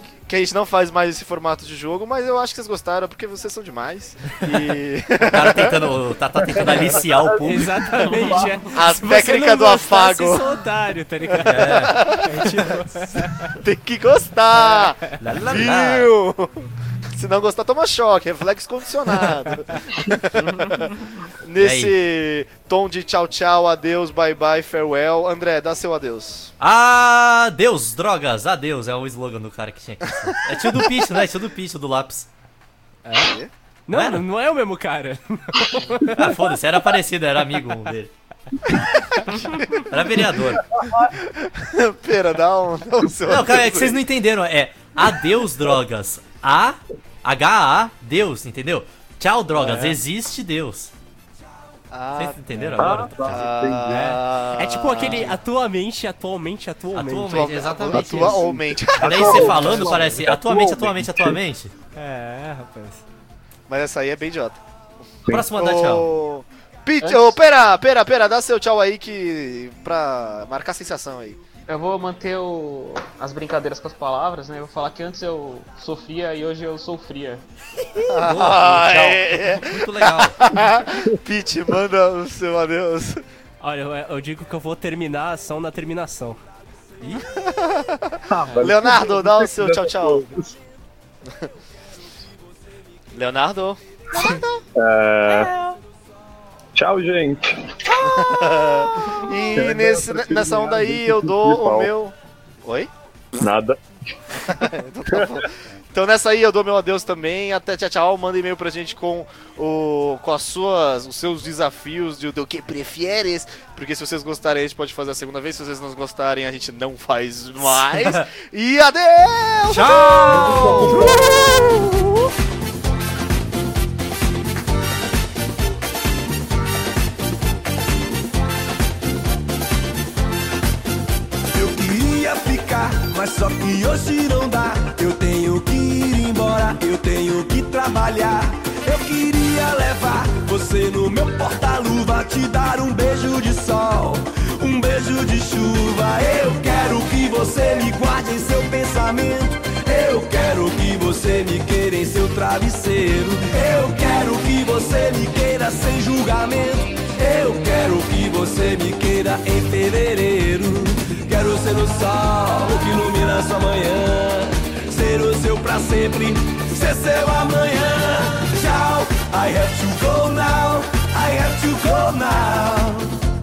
que a gente não faz mais esse formato de jogo, mas eu acho que vocês gostaram porque vocês são demais. E O cara tentando, tá, tá tentando aliciar o público. Exatamente, é. A Se você técnica não do gostar, afago. É. Você sou otário, tá ligado? tem que gostar! Lá, lá, lá. Viu? Se não gostar, toma choque, reflexo condicionado. Nesse tom de tchau, tchau, adeus, bye bye, farewell. André, dá seu adeus. Adeus, drogas, adeus. É o slogan do cara que tinha que ser. É tio do Picho, né? É tio do Picho, do lápis. Não, Mano. não, não é o mesmo cara. Ah, foda-se, era parecido, era amigo um dele. Era vereador. Pera, dá um. Dá o seu Não, cara, é adeus que vocês aí. não entenderam. É adeus, drogas. A, H-A, Deus, entendeu? Tchau, drogas, existe Deus. Ah, Vocês entenderam Ah, agora? tá. É tipo aquele atualmente, atualmente, atualmente. Atualmente, exatamente. é isso. Atualmente. Daí você falando parece atualmente, atualmente, atualmente. É, rapaz. Mas essa aí é bem idiota. Próximo andar, tchau. Ô, Pete, ô, pera, pera, pera, dá seu tchau aí que. pra marcar a sensação aí. Eu vou manter o- as brincadeiras com as palavras, né? Eu vou falar que antes eu sofria e hoje eu sofria. Boa, é. Muito legal. Pete, manda o seu adeus. Olha, eu, eu digo que eu vou terminar a ação na terminação. Ah, velho, Leonardo, dá o tem seu que dar tchau, essas coisas. Leonardo? É... Tchau, gente. E nesse, prefiro nessa onda Leonardo aí do eu que dou o Filipão. meu. Oi? Nada. Então nessa aí eu dou meu adeus também. Até tchau, tchau. Manda e-mail pra gente com, o, com as suas, os seus desafios de do que prefieres. Porque se vocês gostarem, a gente pode fazer a segunda vez. Se vocês não gostarem, a gente não faz mais. e adeus! Tchau! Eu queria ficar, mas só que hoje não dá. Eu tenho que ir embora, eu tenho que trabalhar. Eu queria levar você no meu porta-luva, te dar um beijo de sol, um beijo de chuva. Eu quero que você me guarde em seu pensamento. Eu quero que você me queira em seu travesseiro. Eu quero que você me queira sem julgamento. Eu quero que você me queira em fevereiro. Quero ser o sol que ilumina sua manhã Ser o seu pra sempre, ser seu amanhã Tchau, I have to go now, I have to go